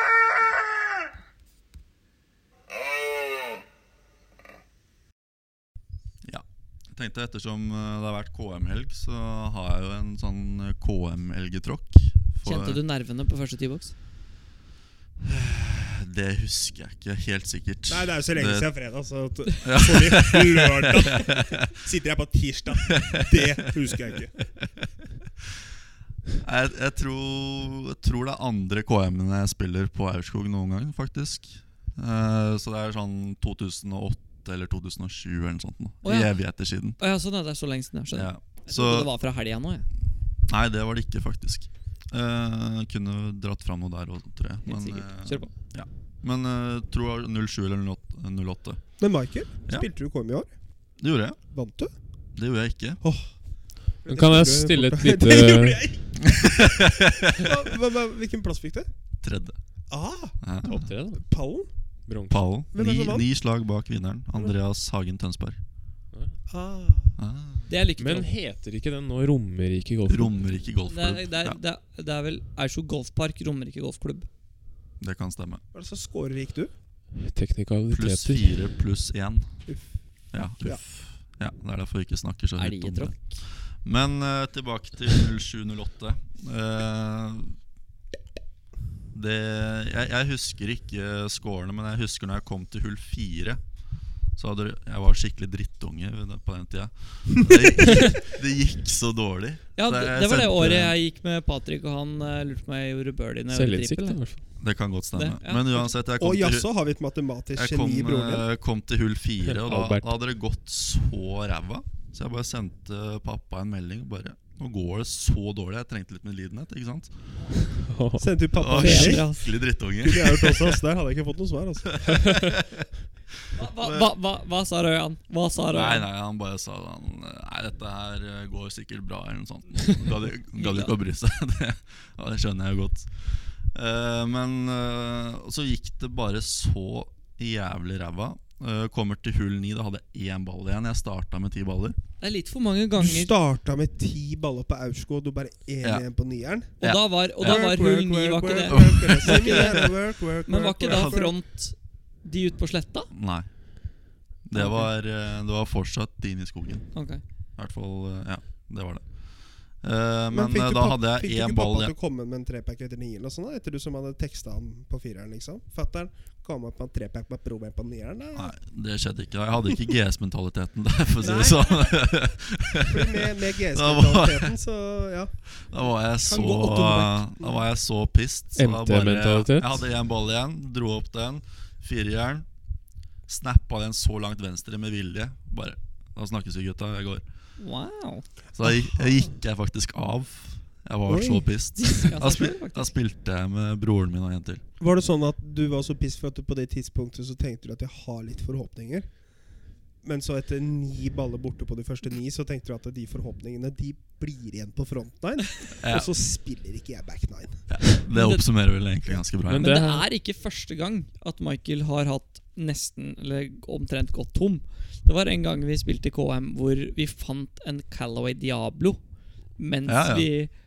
Ja. Jeg tenkte Ettersom eh, det har vært KM-helg, så har jeg jo en sånn KM-elgetråkk. Kjente du nervene på første T-boks? Det husker jeg ikke helt sikkert. Nei, det er jo så lenge Det- siden fredag, så t sorry. Lørdag. Sitter jeg på tirsdag. Det husker jeg ikke. Jeg, jeg, tror, jeg tror det er andre KM-en jeg spiller på Aurskog noen gang, faktisk. Eh, så det er sånn 2008 eller 2007 eller noe sånt. nå. Å, ja. Evigheter siden. Å ja, sånn, ja. Det er så lenge siden. Jeg skjønner. Ja. Jeg trodde det Så var fra helga nå, jeg. Nei, det var det ikke, faktisk. Eh, kunne dratt fram noe der òg, tror jeg. Helt Men, sikkert. eh, Kjør på. men eh, tror det var 07 eller 08. 08. Men Michael, Ja. spilte du KM i år? Det gjorde jeg. Vant du? Det gjorde jeg ikke. Men kan jeg stille et lite Det gjorde jeg ikke! Hva- hva- hva- Hvilken plass fikk du? Tredje. Ah, Ja. Topp tre, da. pallen? Bronk. Pallen. Hvem er det Ni, som vant? ni slag bak vinneren. Andreas Hagen Tønsberg. Ah. Ah. Det er lykke Men til. heter ikke den nå Romerike Golf? Romerike Det golfklubb. er, det, er, Ja, det, er, det er vel Eirsjo Golfpark, Romerike Golfklubb. det kan stemme. Hva er det som scorer gikk du? Pluss Teknikaliteter. fire pluss én. Uff. Ja, Ja. uff. Ja, det er derfor vi ikke snakker så høyt om det. Elgetråkk. Men eh, tilbake til 0708. Eh, det jeg, jeg husker ikke scorene, men jeg husker når jeg kom til hull fire. Så hadde, jeg var skikkelig drittunge på den tida. Det gikk, det gikk så dårlig. Ja, Så det, jeg det var det sendte- året jeg gikk med Patrick, og han eh, lurte på om jeg gjorde birdie når jeg gjorde Selvinnsikt, i trippel. hvert fall. Det kan godt stemme. Det, ja. Men uansett, jeg Og kom til jaså, har vi et matematisk Jeg kom, geni i broren din? eh, kom til hull fire, og da, Albert. da hadde det gått så ræva. Så jeg bare sendte pappa en melding og bare Nå går det så dårlig. Jeg trengte litt medlidenhet. ikke sant? Sendte du pappa Å, en melding? Bedre, ass. skikkelig drittunge. Kunne jeg hørt også, ass. Der hadde jeg ikke fått noe svar. Altså. Hva, hva, hva, hva, hva sa Røyan? Hva sa Nei, Røyan? nei, han bare sa han, Nei, dette her eh, går sikkert bra, eller noe sånt. Gadd gadd ikke å bry seg. Det, ja, det skjønner jeg jo godt. Eh, men eh, så gikk det bare så jævlig ræva. Eh, kommer til hull ni, da hadde jeg én ball igjen. Jeg starta med ti baller. Det er litt for mange Du ganger. starta med ti baller på Aurskog, du bare én Ja. igjen på nieren. Og Ja. da var, og da var Work, hull work, ni, var work, ikke det? work, work, work, work, work, work, Men var work, ikke da work, work. front de ute på sletta? Nei. Det var, eh, det var fortsatt din i skogen. Ok. I hvert fall eh, Ja, det var det. Eh, Men men fikk eh, du da pap- hadde fikk jeg du én ikke ball pappa til igjen. å komme med en trepack etter nieren og sånn, da, etter du som hadde teksta han på fireren, liksom? Fatter'n kom opp med en trepack med broren på nieren. Da. Nei, det skjedde ikke. Jeg hadde ikke GS-mentaliteten der, for å si det sånn. Fordi med, med Da var- GS-mentaliteten, så ja. Da var jeg Kan så gå åttohundre. Da var jeg så pissed. Så da bare- MT-mentalitet. Jeg hadde én ball igjen, dro opp den. Firejern. Snappa den så langt venstre med vilje. Bare Da snakkes vi, gutta. Jeg går. Wow. Så da gikk, jeg gikk jeg faktisk av. Jeg var Oi. så pissed. Diska seg Da, sjøl, spil, da faktisk. spilte jeg med broren min og en til. Var det sånn at du var så pissed for at du på det tidspunktet så tenkte du at jeg har litt forhåpninger? Men så etter ni baller borte på de første ni, så tenkte du at de forhåpningene De blir igjen på front nine. Ja. Og så spiller ikke jeg back nine. Det oppsummerer vel egentlig ganske bra. Men Men det Det er ikke første gang at Michael har hatt nesten, eller omtrent gått tom. Det var en gang vi spilte KM hvor vi fant en Callaway Diablo. Mens Ja, ja. vi